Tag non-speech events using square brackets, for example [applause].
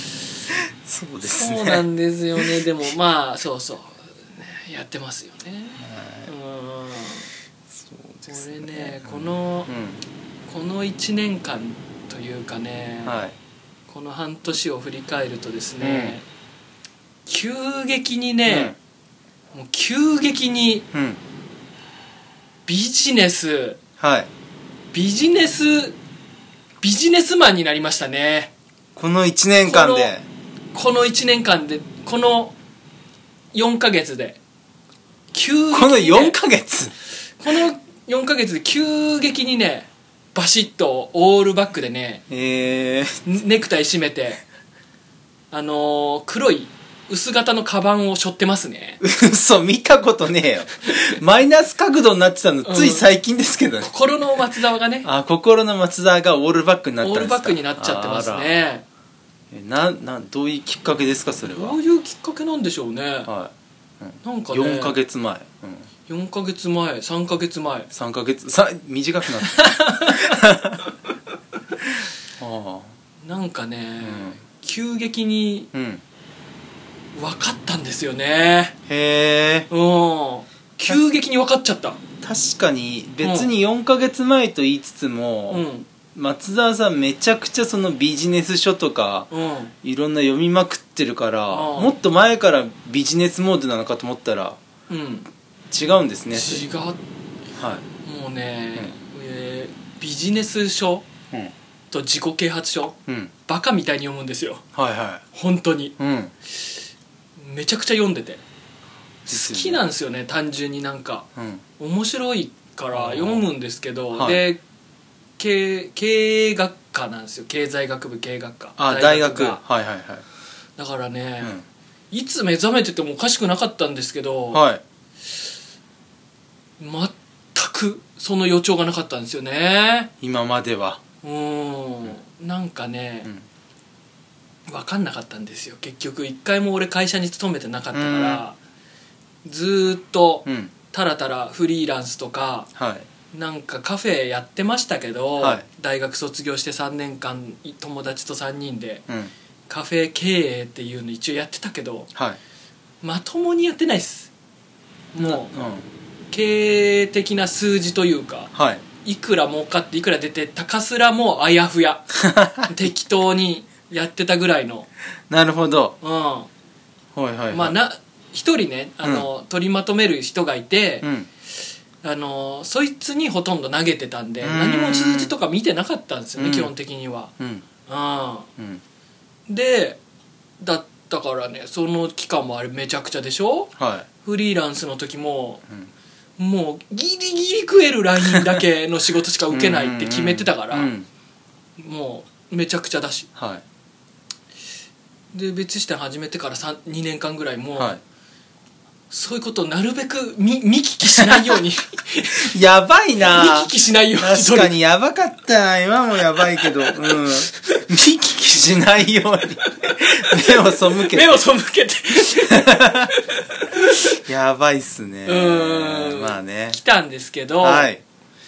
そうでそすうねなんですよね [laughs] でもまあそうそうやってますよねうんそうです俺ねねこのうこの1年間というかね、んはいこの半年を振り返るとですうねん、急激にね、もう急激にうんうんビジネスはいビジネスビジネスマンになりましたねこの1年間でこの1年間でこの4ヶ月で急激にね、この4ヶ月この4ヶ月で急激にねバシッとオールバックでねええネクタイ締めてあのー黒い薄型のカバンを背負ってますね嘘見たことねえよマイナス角度になってたのつい最近ですけどね、心の松沢がねあ心の松沢がオールバックになったんオですーかルバックになっちゃってますねあらえななどういうきっかけですかそれどはういうきっかけなんでしょうねはい、うんなんかね4ヶ月前、うん、 4ヶ月前3ヶ月前3ヶ月さ短くなった [laughs] あなんかね、ん急激にあうん分かったんですよねへえうん急激に分かっちゃった確かに別に4ヶ月前と言いつつも、うん松沢さんめちゃくちゃそのビジネス書とかうんいろんな読みまくってるから、うんもっと前からビジネスモードなのかと思ったらうん違うんですね違うはもうね、うんえービジネス書いうん、と自己啓発書うん、バカみたいに読むんですよはいは本当にいうんめちゃくちゃ読んでてす好よねきなんですよね単純になんかうん面白いから読むんですけど、はいで経経営学科なんですよ経済学部経営学科あ大学がはいはいはい、だからね、うんいつ目覚めててもおかしくなかったんですけど、はい全くその予兆がなかったんですよね今までは、うん、なんかね、うん分かんなかったんですよ結局一回も俺会社に勤めてなかったから、ずーっとうん、たらたらフリーランスとかはいなんかカフェやってましたけど、はい大学卒業して3年間友達と3人でうんカフェ経営っていうの一応やってたけどはいまともにやってないっすもうんう経営的な数字というかはいいくら儲かっていくら出てたかすらもうあやふ [laughs] や適当にやってたぐらいのなるほどうんはいはいはいまあな一人ねあの、取りまとめる人がいて、うんあのそいつにほとんど投げてたんでうん何も数字とか見てなかったんですよね、うん基本的には、うんううんん、でだったからねその期間もあれめちゃくちゃでしょはフリーランスの時もい、うん、もうギリギリ食えるラインだけの仕事しか受けないって決めてたからうんうんもうめちゃくちゃだしはで別視点始めてから2年間ぐらいも、いうはそういうことをなるべく見見聞きしないよう [laughs] にいやばい見な聞きし [laughs] ないように確かにやばかったな今もやばいけどうん見聞きしないように目を背け目てを背けてやばいっすねうんまあね [laughs] 来たんですけど、はい